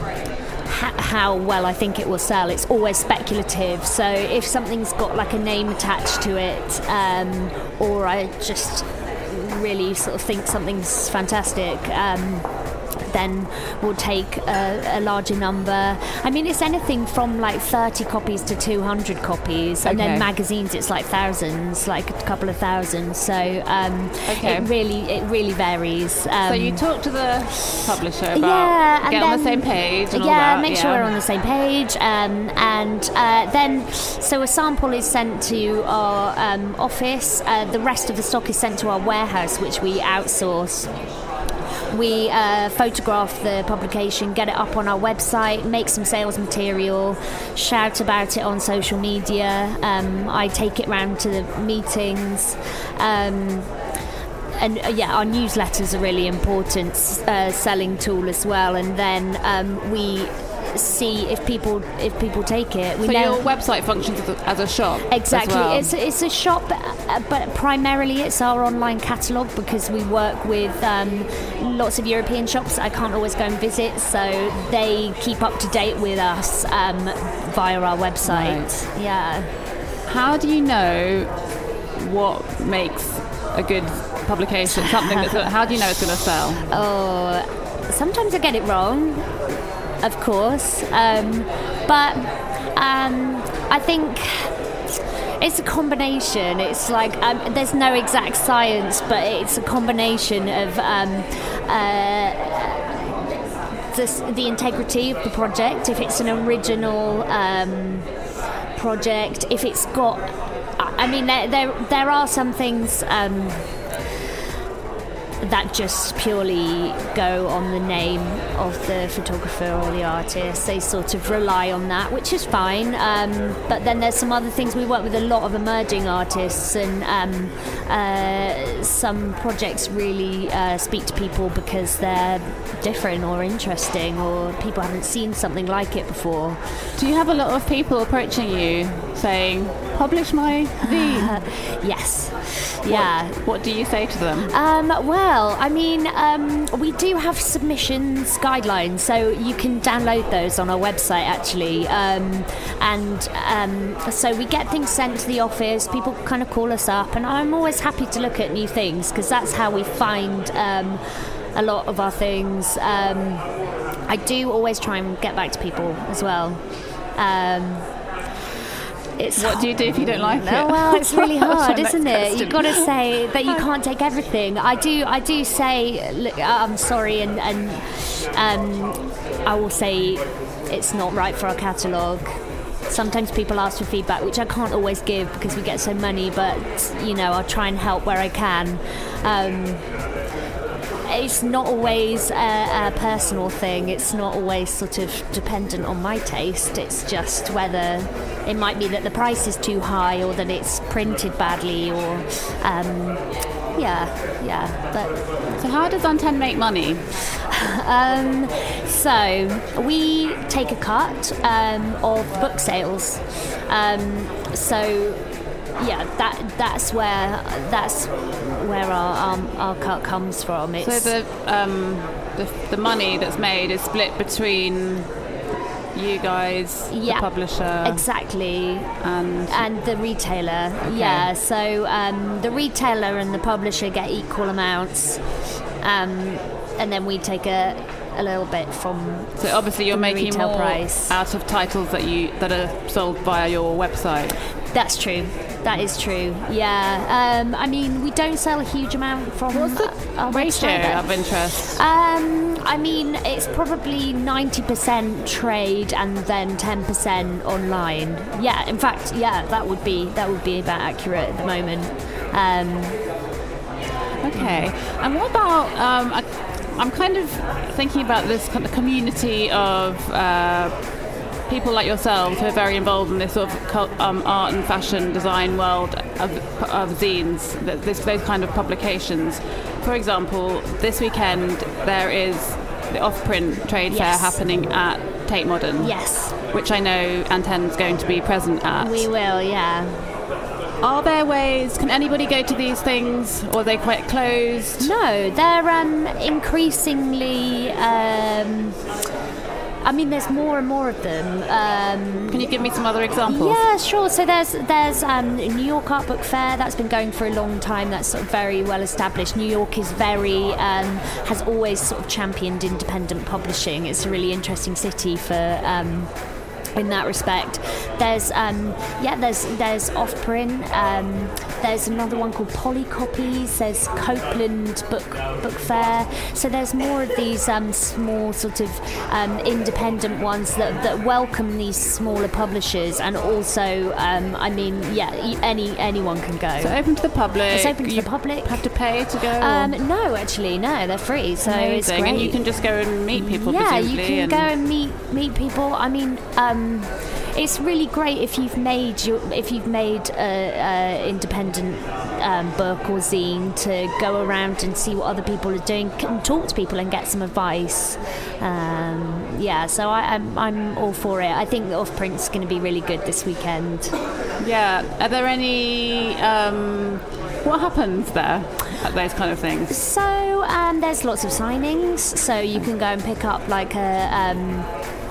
ha- how well I think it will sell. It's always speculative. So if something's got like a name attached to it, um, or I just really sort of think something's fantastic. Um, then we'll take a, a larger number. I mean, it's anything from like 30 copies to 200 copies, and Okay. then magazines it's like thousands, like a couple of thousands. So um, Okay. it really, it really varies. Um, so you talk to the publisher about yeah, and get on the same page. And yeah, make sure we're on the same page, um, and uh, then so a sample is sent to our um, office. Uh, the rest of the stock is sent to our warehouse, which we outsource. We uh, photograph the publication, get it up on our website, make some sales material, shout about it on social media. Um, I take it round to the meetings. Um, and uh, yeah, our newsletters are really important uh, selling tool as well. And then um, we see if people if people take it. We So know your website functions as a, as a shop. exactly. well. It's it's a shop, uh, but primarily it's our online catalogue because we work with um, lots of European shops. I can't always go and visit, so they keep up to date with us um, via our website. Yeah. How do you know what makes a good publication? Something that's how do you know it's going to sell? Oh, sometimes I get it wrong, of course, um, but um, I think it's a combination. It's like um, there's no exact science, but it's a combination of. Um, uh, the, the integrity of the project, if it's an original um, project, if it's got, I mean, there there, there are some things. Um, that just purely go on the name of the photographer or the artist. They sort of rely on that, which is fine. Um, but then there's some other things. We work with a lot of emerging artists, and um, uh, some projects really uh, speak to people because they're different or interesting, or people haven't seen something like it before. Do you have a lot of people approaching you saying, "Publish my zine"? yes. Yeah. What, what, do you say to them? Um, well, I mean, um, we do have submissions guidelines, so you can download those on our website actually. Um, and um, so we get things sent to the office. People kind of call us up, and I'm always happy to look at new things because that's how we find um, a lot of our things. Um, I do always try and get back to people as well. Um, it's what do you do if you don't like it? Well, it's really hard, isn't it? You've got to say that you can't take everything. I do. I do say, look, I'm sorry, and, and um, I will say it's not right for our catalogue. Sometimes people ask for feedback, which I can't always give because we get so many. But you know, I'll try and help where I can. Um, it's not always a, a, personal thing. It's not always sort of dependent on my taste. It's just whether it might be that the price is too high or that it's printed badly or. Um, yeah, yeah. But so, how does Antenne make money? um, so we take a cut um, of book sales. Um, so yeah, that that's where that's where our our, our cut comes from. It's so the, um, the the money that's made is split between you guys, yeah, the publisher, exactly, and and the retailer. Okay. Yeah, so um, the retailer and the publisher get equal amounts, um, and then we take a a little bit from. So obviously, you're making more price. out of titles that you that are sold via your website. That's true. That is true. Yeah. Um, I mean, we don't sell a huge amount from. What's the our ratio of interest? Um, I mean, it's probably ninety percent trade and then ten percent online. Yeah. In fact, yeah, that would be that would be about accurate at the moment. Um, okay. And what about? Um, I, I'm kind of thinking about this kind of community of. Uh, people like yourselves who are very involved in this sort of um, art and fashion design world of, of zines, this, those kind of publications. For example, this weekend there is the off-print trade yes. fair happening at Tate Modern. Yes. Which I know Antenne's going to be present at. We will, yeah. Are there ways? Can anybody go to these things, or are they quite closed? No, they're um, increasingly. Um, I mean, there's more and more of them. Um, Can you give me some other examples? Yeah, sure. So there's there's um, New York Art Book Fair that's been going for a long time. That's sort of very well established. New York is very um, has always sort of championed independent publishing. It's a really interesting city for um, in that respect. There's um, yeah, there's there's off print. Um, there's another one called Polycopies. There's Copeland Book Book Fair. So there's more of these um, small sort of um, independent ones that, that welcome these smaller publishers, and also um, I mean yeah, any anyone can go. So open to the public. It's open to you the public. Have to pay to go. Um, no, actually, no, they're free. So Amazing. it's great. And you can just go and meet people. Yeah, you can and go and meet meet people. I mean. Um, it's really great if you've made your if you've made a, a independent um, book or zine to go around and see what other people are doing and talk to people and get some advice. Um, yeah, so I, am I'm, I'm all for it. I think the off print's going to be really good this weekend. Yeah, are there any? Um, what happens there at those kind of things? So um, there's lots of signings. So you can go and pick up like a um,